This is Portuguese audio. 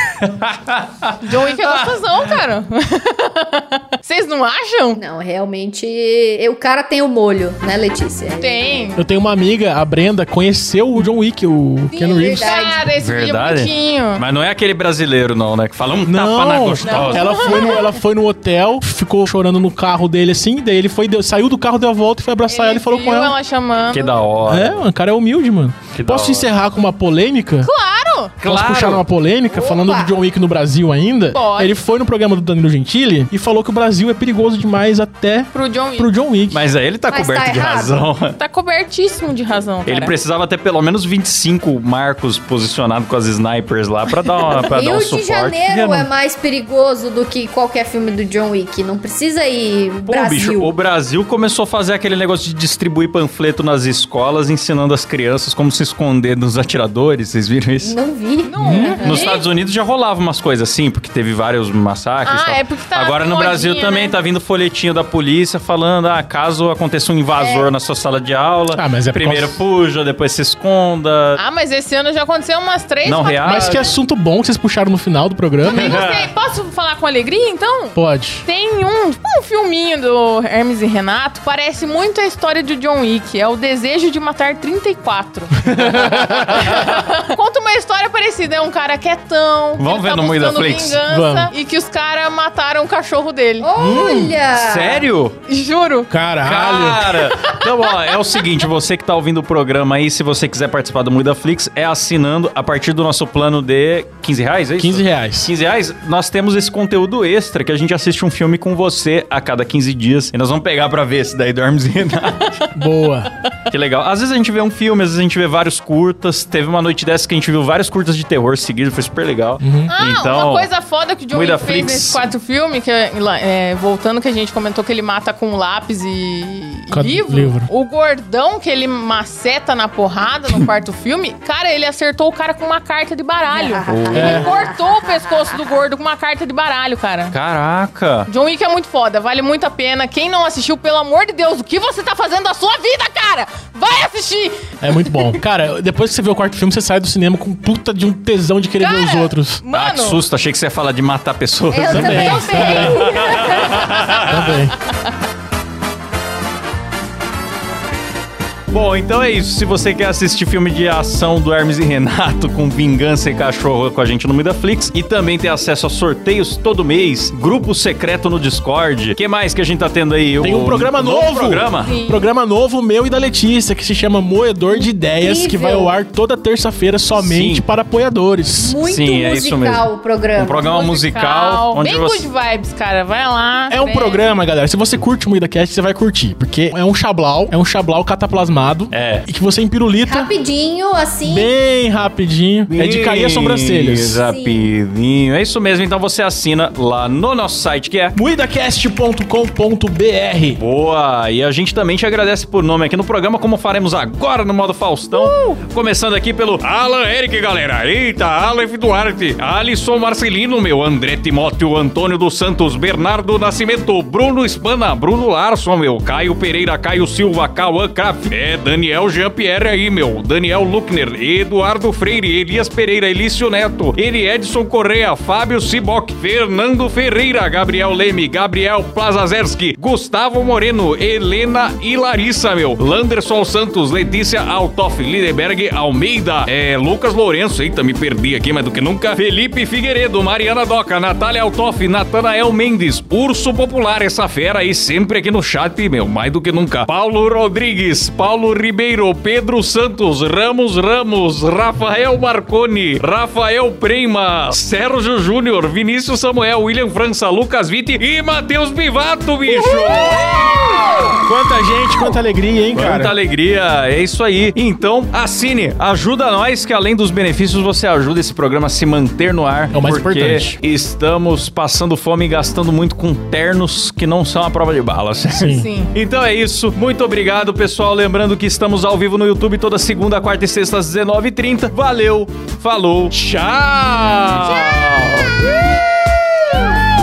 John Wick é gostosão, cara. Vocês não acham? Não, realmente. e O cara tem o molho, né, Letícia? Tem. Eu tenho uma amiga, a Brenda, conheceu o John Wick, o Ken Reeves. é verdade. Cara, esse Verdade? vídeo é bonitinho. Mas não é aquele brasileiro, não, né? Que fala um tapa na Não, gostosa. ela foi, no, ela foi no hotel, ficou chorando no carro dele assim, daí ele foi, deu- saiu do carro, deu a volta e foi abraçar ela e falou com viu ela. ela chamando. Que da hora. É, mano, o cara é humilde, mano. Que da Posso hora. encerrar com uma polêmica? Claro! Posso puxar uma polêmica falando do John Wick no Brasil ainda? Pode. Ele foi no programa do Danilo Gentili e falou que o Brasil é perigoso demais até Pro John Wick. pro John Wick. Mas aí ele tá Mas coberto tá de errado. razão. Tá cobertíssimo de razão, cara. Ele precisava ter pelo menos 25 marcos posicionados com as snipers lá pra dar, uma, pra dar um Rio de suporte. Janeiro Não. é mais perigoso do que qualquer filme do John Wick. Não precisa ir Pô, Brasil. bicho, o Brasil começou a fazer aquele negócio de distribuir panfleto nas escolas, ensinando as crianças como se esconder dos atiradores. Vocês viram isso? Não vi. Não é. Nos Estados Unidos já rolava umas coisas assim, porque teve vários massacres. Ah, e tal. é porque tá Agora no modinha, Brasil também né? tá vindo folhetinho da polícia falando: ah, caso aconteça um invasor na sua sala de aula, Ah, mas é por primeiro causa- fuja, depois se esconda. Ah, mas esse ano já aconteceu umas três, Não quatro reage? Mas vezes. que assunto bom que vocês puxaram no final do programa. Eu hein? gostei. Posso falar com alegria, então? Pode. Tem um, tipo um filminho do Hermes e Renato, parece muito a história de John Wick, é o desejo de matar 34. Conta uma história parecida, é um cara quietão, que Vamos ele ver tá no buscando Muidaflix? vingança Vamos. e que os caras mataram o cachorro dele. Olha! Hum, Sério? Juro. Ah. Caralho. Cara! Então, ó, é o seguinte, você que tá ouvindo o programa aí, se você quiser participar do Muda Flix, é assinando a partir do nosso plano de 15 reais, é isso? 15 reais. 15 reais, nós temos esse conteúdo extra que a gente assiste um filme com você a cada 15 dias. E nós vamos pegar pra ver esse daí do Hermes e Renato. Boa. que legal. Às vezes a gente vê um filme, às vezes a gente vê vários curtas. Teve uma noite dessa que a gente viu vários curtas de terror seguidos, foi super legal. Ah, Então, uma coisa foda que o John Muida Wick fez Flix. nesse quarto filme, que é, é, voltando que a gente comentou que ele mata com um lápis e, e Com a- livro, livro. o gordão que ele maceta na porrada no quarto filme, cara, ele acertou o cara com uma carta de baralho. Ah, É. Ele cortou o pescoço do gordo com uma carta de baralho, cara. caraca. John Wick é muito foda, vale muito a pena. Quem não assistiu, pelo amor de Deus, o que você tá fazendo da sua vida, cara? Vai assistir! É muito bom. Cara, depois que você vê o quarto filme, você sai do cinema com puta de um tesão de querer ver os Cara, outros. Ah, que Mano, susto, achei que você ia falar de matar pessoas. né? Eu também, Também, ah, Também. Bom, então é isso. Se você quer assistir filme de ação do Hermes e Renato com vingança e cachorro com a gente no Midaflix e também ter acesso a sorteios todo mês, grupo secreto no Discord. O que mais que a gente tá tendo aí? Tem O- um programa novo. programa? Sim. Programa novo meu e da Letícia, que se chama Moedor de Ideias, Incrível. que vai ao ar toda terça-feira somente Sim. para apoiadores. Muito Sim, é musical isso mesmo. o programa. Um programa musical, onde Bem você good vibes, cara. Vai lá. É um vem. programa, galera. Se você curte o MuidaCast, você vai curtir. Porque é um xablau, é um xablau cataplasmado. É. E que você empirulita Rapidinho, assim. bem rapidinho. É de cair as sobrancelhas. Ih, Rapidinho. É isso mesmo. Então você assina lá no nosso site que é Muidacast.com.br Boa! E a gente também te agradece por nome aqui no programa, como faremos agora no modo Faustão. Começando aqui pelo Alan Eric, galera. Eita, Aleph Duarte, Alisson Marcelino, meu, André Timóteo, Antônio dos Santos, Bernardo Nascimento, Bruno Espana, Bruno Larson, meu, Caio Pereira, Caio Silva, Cauã Kraft, é Daniel Jean-Pierre aí, meu, Daniel Luckner, Eduardo Freire, Elias Pereira, Elício Neto, Eri Edson Correa, Fábio Siboc, Fernando Ferreira, Gabriel Leme, Gabriel Plazazerski, Gustavo Moreno, Helena e Larissa, meu. Landerson Santos, Letícia Altoff, Lideberg Almeida, é, Lucas Lourenço, eita, me perdi aqui, mas do que nunca. Felipe Figueiredo, Mariana Doca, Natália Altoff, Natanael Mendes, Urso Popular, essa fera aí sempre aqui no chat, meu, mais do que nunca. Paulo Rodrigues, Paulo Ribeiro, Pedro Santos, Ramos Ramos, Rafael Marconi, Rafael Prema, Sérgio Júnior, Vinícius Samuel, William França, Lucas Vitti e Matheus Bivato, bicho! Quanta gente, quanta alegria, hein, Quanta cara? alegria, é isso aí. Então, assine, ajuda nós, que além dos benefícios, você ajuda esse programa a se manter no ar. É o mais porque importante. Estamos passando fome e gastando muito com ternos que não são a prova de balas. Sim. Então é isso. Muito obrigado, pessoal. Lembrando que estamos ao vivo no YouTube toda segunda, quarta e sexta às 19h30. Valeu, falou, tchau!